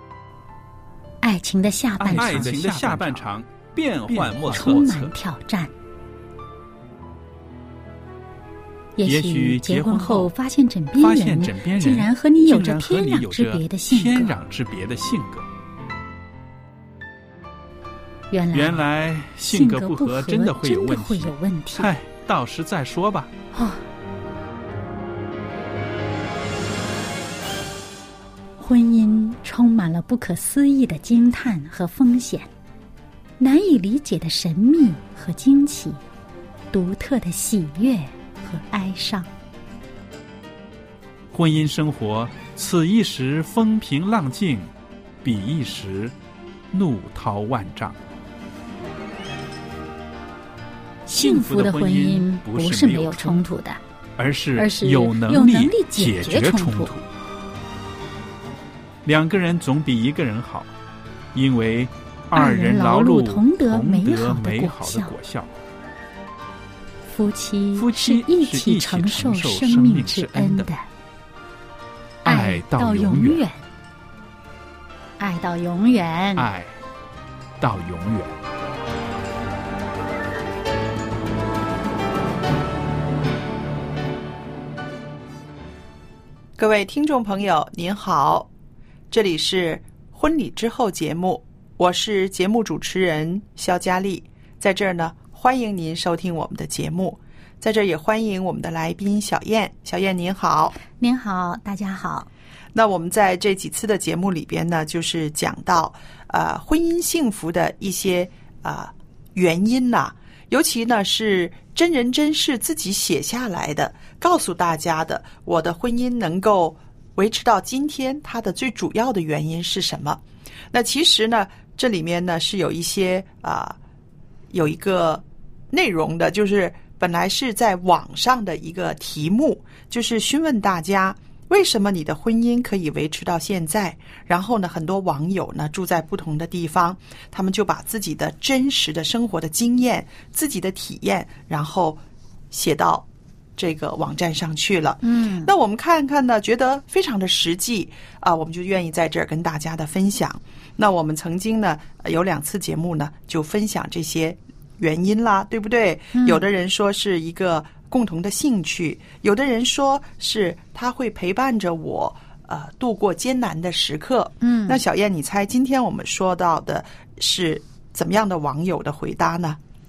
爱情的下半场爱情的下半场变幻莫测充。满挑战。也许许结婚后后发现枕边人竟然和你有着天壤之别的性格，天壤之别的性格。原来原来性格不合真的会有问会题。嗨，到时再说吧。哦，婚姻充满了不可思议的惊叹和风险，难以理解的神秘和惊奇，独特的喜悦和哀伤。婚姻生活，此一时风平浪静，彼一时怒涛万丈。幸福的婚姻不是没有冲突的，而是而是有能力解解决冲突。两个人总比一个人好，因为二人劳碌同得美美好的果美好的效果效。夫妻夫妻是一起承受生生命命之之恩的，爱到到永远远，爱到永远。爱到永远。各位听众朋友，您好，这里是婚礼之后节目，我是节目主持人肖佳丽，在这儿呢，欢迎您收听我们的节目，在这儿也欢迎我们的来宾小燕，小燕您好。您好，大家好。那我们在这几次的节目里边呢，就是讲到呃婚姻幸福的一些啊、呃原因呐、尤其呢是真人真事自己写下来的，告诉大家的，我的婚姻能够维持到今天，它的最主要的原因是什么？那其实呢，这里面呢是有一些啊、有一个内容的，就是本来是在网上的一个题目，就是询问大家为什么你的婚姻可以维持到现在。然后呢，很多网友呢住在不同的地方，他们就把自己的真实的生活的经验、自己的体验，然后写到这个网站上去了。嗯，那我们看看呢，觉得非常的实际啊，我们就愿意在这儿跟大家的分享。那我们曾经呢呃有两次节目呢，就分享这些原因啦，对不对？有的人说是一个共同的兴趣，有的人说是他会陪伴着我。呃，度过艰难的时刻。嗯那小燕，你猜今天我们说到的是怎么样的网友的回答呢？